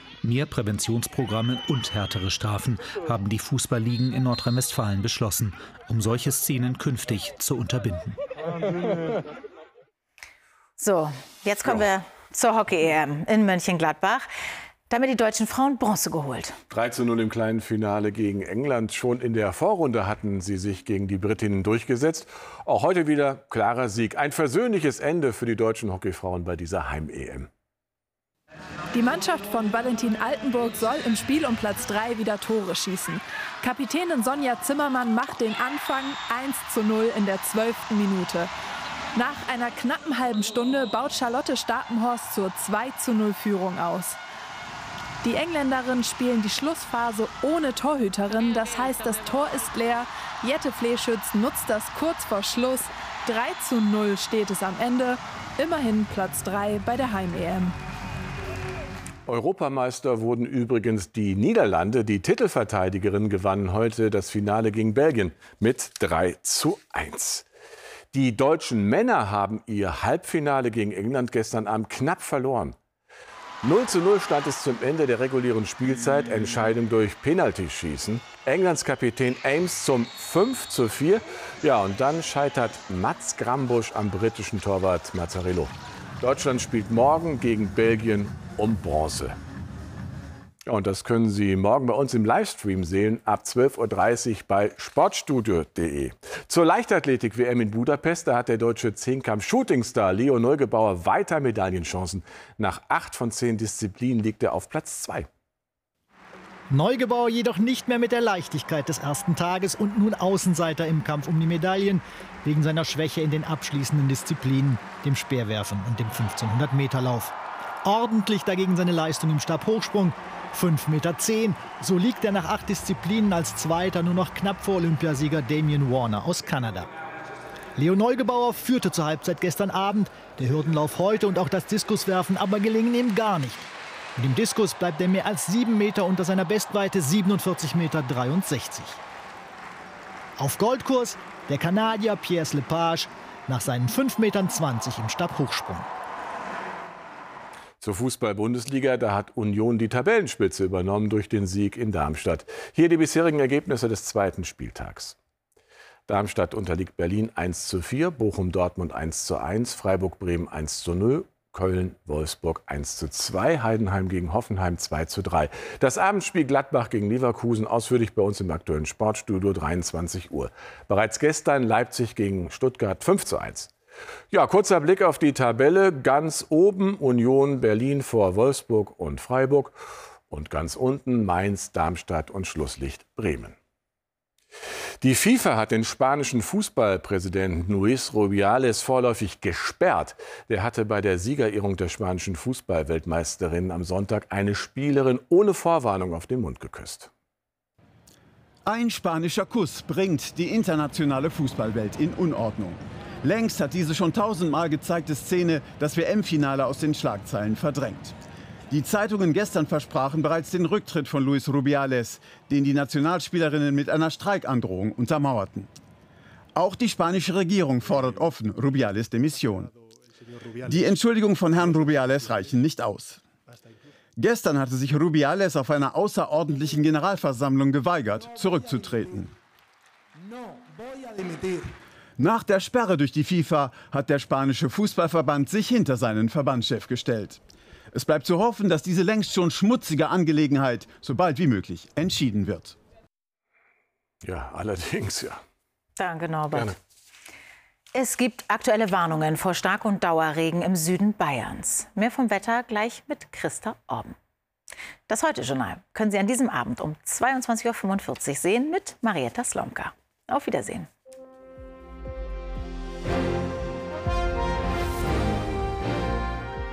Mehr Präventionsprogramme und härtere Strafen haben die Fußballligen in Nordrhein-Westfalen beschlossen, um solche Szenen künftig zu unterbinden. So, jetzt kommen ja. wir zur Hockey-EM in Mönchengladbach. Damit die deutschen Frauen Bronze geholt. 3 zu 0 im kleinen Finale gegen England. Schon in der Vorrunde hatten sie sich gegen die Britinnen durchgesetzt. Auch heute wieder klarer Sieg. Ein versöhnliches Ende für die deutschen Hockeyfrauen bei dieser Heim-EM. Die Mannschaft von Valentin Altenburg soll im Spiel um Platz 3 wieder Tore schießen. Kapitänin Sonja Zimmermann macht den Anfang 1 zu 0 in der 12. Minute. Nach einer knappen halben Stunde baut Charlotte Stapenhorst zur 2 zu 0 Führung aus. Die Engländerinnen spielen die Schlussphase ohne Torhüterin, das heißt, das Tor ist leer. Jette Fleschütz nutzt das kurz vor Schluss. 3 zu 0 steht es am Ende. Immerhin Platz 3 bei der Heim-EM. Europameister wurden übrigens die Niederlande. Die Titelverteidigerinnen gewannen heute das Finale gegen Belgien mit 3 zu 1. Die deutschen Männer haben ihr Halbfinale gegen England gestern Abend knapp verloren. 0 zu 0 stand es zum Ende der regulären Spielzeit, Entscheidung durch Penaltyschießen. Englands Kapitän Ames zum 5 zu 4. Ja, und dann scheitert Mats Grambusch am britischen Torwart Mazzarello. Deutschland spielt morgen gegen Belgien um Bronze. Und das können Sie morgen bei uns im Livestream sehen, ab 12.30 Uhr bei sportstudio.de. Zur Leichtathletik-WM in Budapest, da hat der deutsche Zehnkampf-Shootingstar Leo Neugebauer weiter Medaillenchancen. Nach acht von zehn Disziplinen liegt er auf Platz zwei. Neugebauer jedoch nicht mehr mit der Leichtigkeit des ersten Tages und nun Außenseiter im Kampf um die Medaillen, wegen seiner Schwäche in den abschließenden Disziplinen, dem Speerwerfen und dem 1500-Meter-Lauf. Ordentlich dagegen seine Leistung im Stabhochsprung. 5,10 Meter. So liegt er nach acht Disziplinen als Zweiter nur noch knapp vor Olympiasieger Damien Warner aus Kanada. Leo Neugebauer führte zur Halbzeit gestern Abend. Der Hürdenlauf heute und auch das Diskuswerfen aber gelingen ihm gar nicht. Und im Diskus bleibt er mehr als sieben Meter unter seiner Bestweite 47,63 Meter. Auf Goldkurs der Kanadier Pierre Lepage nach seinen 5,20 Metern im Stabhochsprung. Zur Fußball-Bundesliga, da hat Union die Tabellenspitze übernommen durch den Sieg in Darmstadt. Hier die bisherigen Ergebnisse des zweiten Spieltags. Darmstadt unterliegt Berlin 1 zu 4, Bochum-Dortmund 1 zu 1, Freiburg-Bremen 1 zu 0, Köln-Wolfsburg 1 zu 2, Heidenheim gegen Hoffenheim 2 zu 3. Das Abendspiel Gladbach gegen Leverkusen ausführlich bei uns im aktuellen Sportstudio 23 Uhr. Bereits gestern Leipzig gegen Stuttgart 5 zu 1. Ja, kurzer Blick auf die Tabelle. Ganz oben Union Berlin vor Wolfsburg und Freiburg. Und ganz unten Mainz, Darmstadt und Schlusslicht Bremen. Die FIFA hat den spanischen Fußballpräsidenten Luis Rubiales vorläufig gesperrt. Der hatte bei der Siegerehrung der spanischen Fußballweltmeisterin am Sonntag eine Spielerin ohne Vorwarnung auf den Mund geküsst. Ein spanischer Kuss bringt die internationale Fußballwelt in Unordnung. Längst hat diese schon tausendmal gezeigte Szene das WM-Finale aus den Schlagzeilen verdrängt. Die Zeitungen gestern versprachen bereits den Rücktritt von Luis Rubiales, den die Nationalspielerinnen mit einer Streikandrohung untermauerten. Auch die spanische Regierung fordert offen Rubiales Demission. Die Entschuldigung von Herrn Rubiales reichen nicht aus. Gestern hatte sich Rubiales auf einer außerordentlichen Generalversammlung geweigert, zurückzutreten. Nach der Sperre durch die FIFA hat der spanische Fußballverband sich hinter seinen Verbandschef gestellt. Es bleibt zu hoffen, dass diese längst schon schmutzige Angelegenheit so bald wie möglich entschieden wird. Ja, allerdings, ja. Danke, Norbert. Gerne. Es gibt aktuelle Warnungen vor Stark- und Dauerregen im Süden Bayerns. Mehr vom Wetter gleich mit Christa Orben. Das Heute-Journal können Sie an diesem Abend um 22.45 Uhr sehen mit Marietta Slomka. Auf Wiedersehen. Guten